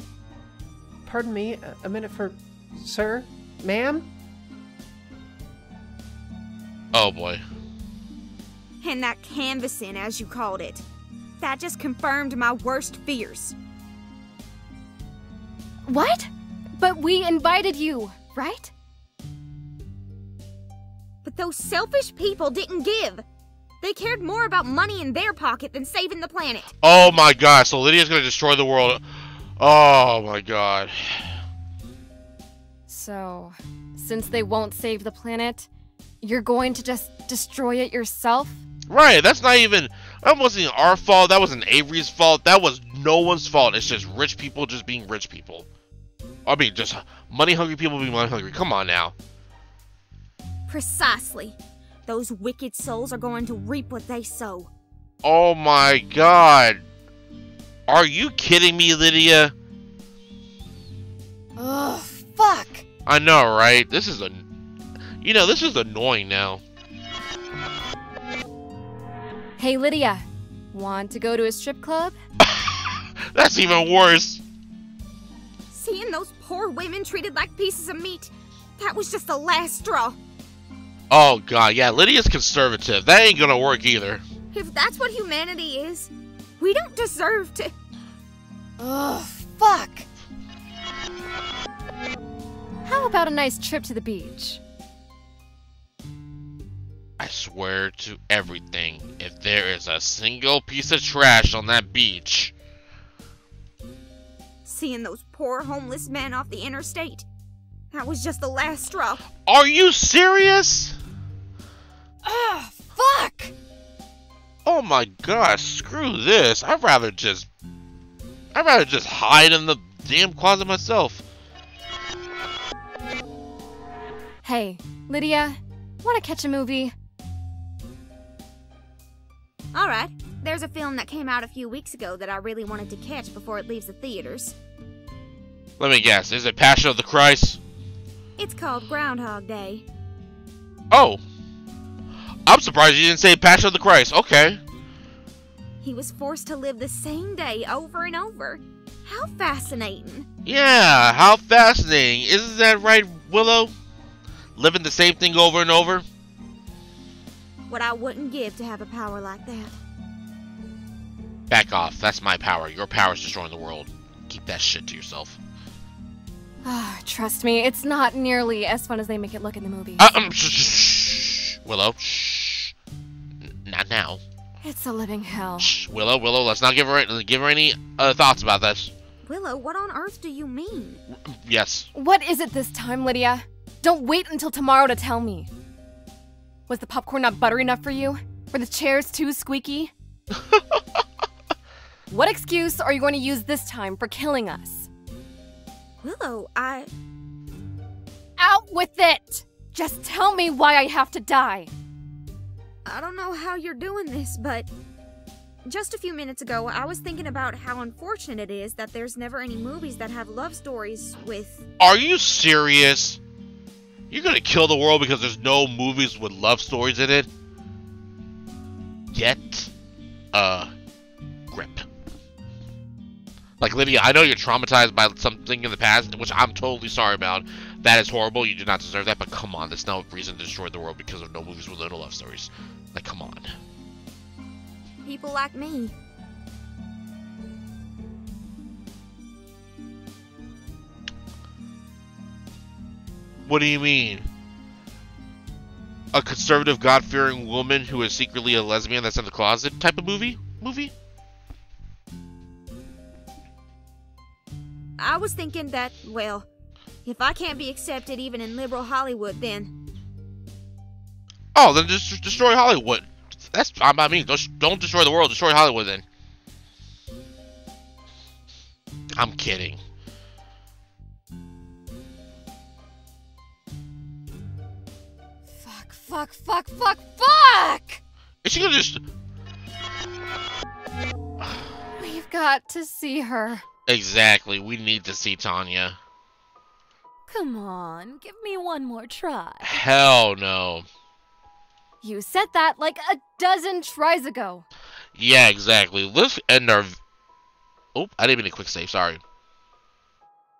Pardon me, a, a minute for. Sir? Ma'am? Oh boy. And that canvassing, as you called it. That just confirmed my worst fears. What? But we invited you, right? But those selfish people didn't give. They cared more about money in their pocket than saving the planet. Oh my God! So Lydia's gonna destroy the world. Oh my God. So, since they won't save the planet, you're going to just destroy it yourself? Right. That's not even. That wasn't even our fault. That wasn't Avery's fault. That was no one's fault. It's just rich people just being rich people. I mean, just money hungry people being money hungry. Come on now. Precisely. Those wicked souls are going to reap what they sow. Oh my God. Are you kidding me, Lydia? Ugh, fuck! I know, right? This is a. You know, this is annoying now. Hey, Lydia, want to go to a strip club? That's even worse. Seeing those poor women treated like pieces of meat, that was just the last straw. Oh god, yeah, Lydia's conservative. That ain't gonna work either. If that's what humanity is, we don't deserve to. Ugh, fuck! How about a nice trip to the beach? I swear to everything, if there is a single piece of trash on that beach. Seeing those poor homeless men off the interstate, that was just the last straw. Are you serious? Ugh, fuck! Oh my gosh, screw this. I'd rather just. I'd rather just hide in the damn closet myself. Hey, Lydia, wanna catch a movie? Alright, there's a film that came out a few weeks ago that I really wanted to catch before it leaves the theaters. Let me guess, is it Passion of the Christ? It's called Groundhog Day. Oh. I'm surprised you didn't say Passion of the Christ. Okay. He was forced to live the same day over and over. How fascinating. Yeah, how fascinating. Isn't that right, Willow? Living the same thing over and over? What I wouldn't give to have a power like that. Back off. That's my power. Your power is destroying the world. Keep that shit to yourself. Ah, trust me, it's not nearly as fun as they make it look in the movies. Uh, um, shh, shh, shh. Willow, shh. Not now. It's a living hell. Shh. Willow, Willow, let's not give her give her any uh, thoughts about this. Willow, what on earth do you mean? Yes. What is it this time, Lydia? Don't wait until tomorrow to tell me. Was the popcorn not buttery enough for you? Were the chairs too squeaky? What excuse are you going to use this time for killing us? Willow, I. Out with it! Just tell me why I have to die. I don't know how you're doing this, but. Just a few minutes ago, I was thinking about how unfortunate it is that there's never any movies that have love stories with. Are you serious? You're gonna kill the world because there's no movies with love stories in it? Get a grip. Like Lydia, I know you're traumatized by something in the past, which I'm totally sorry about. That is horrible. You do not deserve that. But come on, that's no reason to destroy the world because of no movies with no love stories. Like, come on. people like me. What do you mean? A conservative, God-fearing woman who is secretly a lesbian that's in the closet type of movie? Movie? I was thinking that, well, if I can't be accepted even in liberal Hollywood, then. Oh, then just destroy Hollywood. That's I mean, don't don't destroy the world. Destroy Hollywood then. I'm kidding. Fuck, fuck, fuck, fuck! Is she gonna just We've got to see her. exactly? We need to see Tanya. Come on, give me one more try. Hell no. You said that like a dozen tries ago. Yeah, exactly. Let's end our. Oh, I didn't mean a quick save. Sorry.